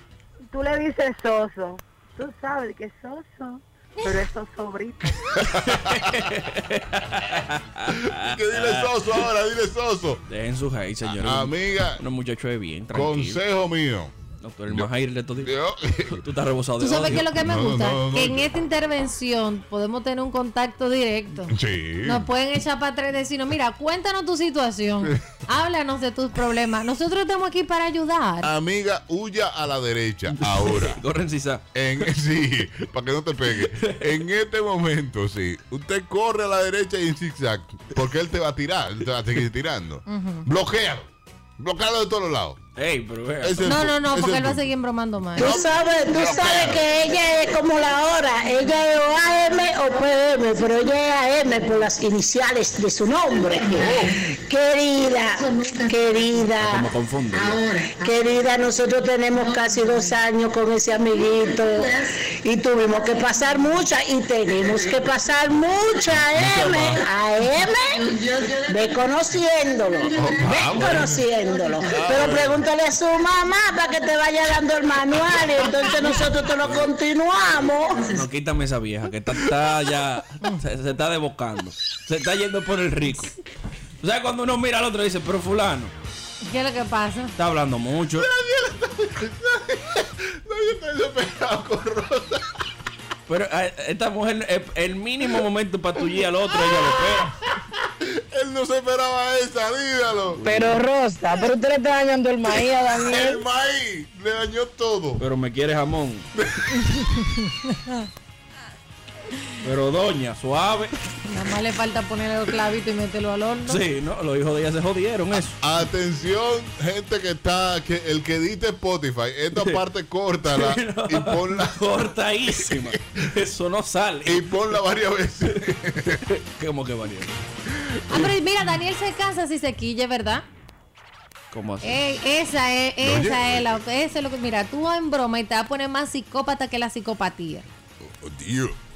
tú le dices soso. Tú sabes que es soso, pero es sobrito. Que dile soso ahora, dile soso. Dejen su hate, señores. Ah, Amiga, Unos muchachos de bien, tranquilo. consejo mío. No, tú eres el más hater de todos. Yo- Tú estás rebosado de ¿Tú sabes odio. qué es lo que me No, gusta? no, no, que en yo- esta intervención podemos tener un contacto directo. Sí. Nos pueden echar para atrás y decirnos, mira, cuéntanos tu situación, háblanos de tus problemas. Nosotros estamos aquí para Ah, ayudar. Amiga, huya a la derecha ahora. Corren, Sisa. En, sí, para que no te pegue. En este momento, sí. Usted corre a la derecha y en zigzag. Porque él te va a tirar. Él te va a seguir tirando. Bloquealo. Bloquealo de todos los lados. Ey, pero vea. Ese es No, tu- no, no, ese porque es él va a tu- seguir bromando más. Tú sabes, tú sabes que ella es como la hora, ella es o AM o PM, pero ella es AM por las iniciales de su nombre. Querida, querida, Ah, Me confundo. querida, nosotros tenemos casi dos años con ese amiguito y tuvimos que pasar muchas y tenemos que pasar muchas AM, AM, ve conociéndolo, ve conociéndolo, pero pregúntale a su mamá para que te vaya dando el manual y entonces nosotros te lo continuamos. No, quítame esa vieja que está, está ya. Se, se está desbocando. Se está yendo por el rico. O sea, cuando uno mira al otro y dice, pero Fulano, ¿Qué es lo que pasa? está hablando mucho. No, yo estoy desesperado con Rosa. Pero eh, esta mujer, eh, el, mínimo momento para tullir al otro, ella lo espera. Él no se esperaba esa, dígalo. Pero Rosa, pero usted le está dañando el maíz a El Daniel. maíz le dañó todo. Pero me quiere jamón. Pero doña, suave. Nada más le falta ponerle los clavitos y meterlo al horno. Sí, no, los hijos de ella se jodieron eso. Atención, gente que está, que el que edite Spotify, esta parte córtala y ponla Cortadísima. Eso no sale. y ponla varias veces. ¿Cómo que valió? Ah, pero mira, Daniel se cansa si se quille, ¿verdad? ¿Cómo así? Ey, esa es, esa es la, eso es lo que, mira, tú vas en broma y te vas a poner más psicópata que la psicopatía. Oh, Dios.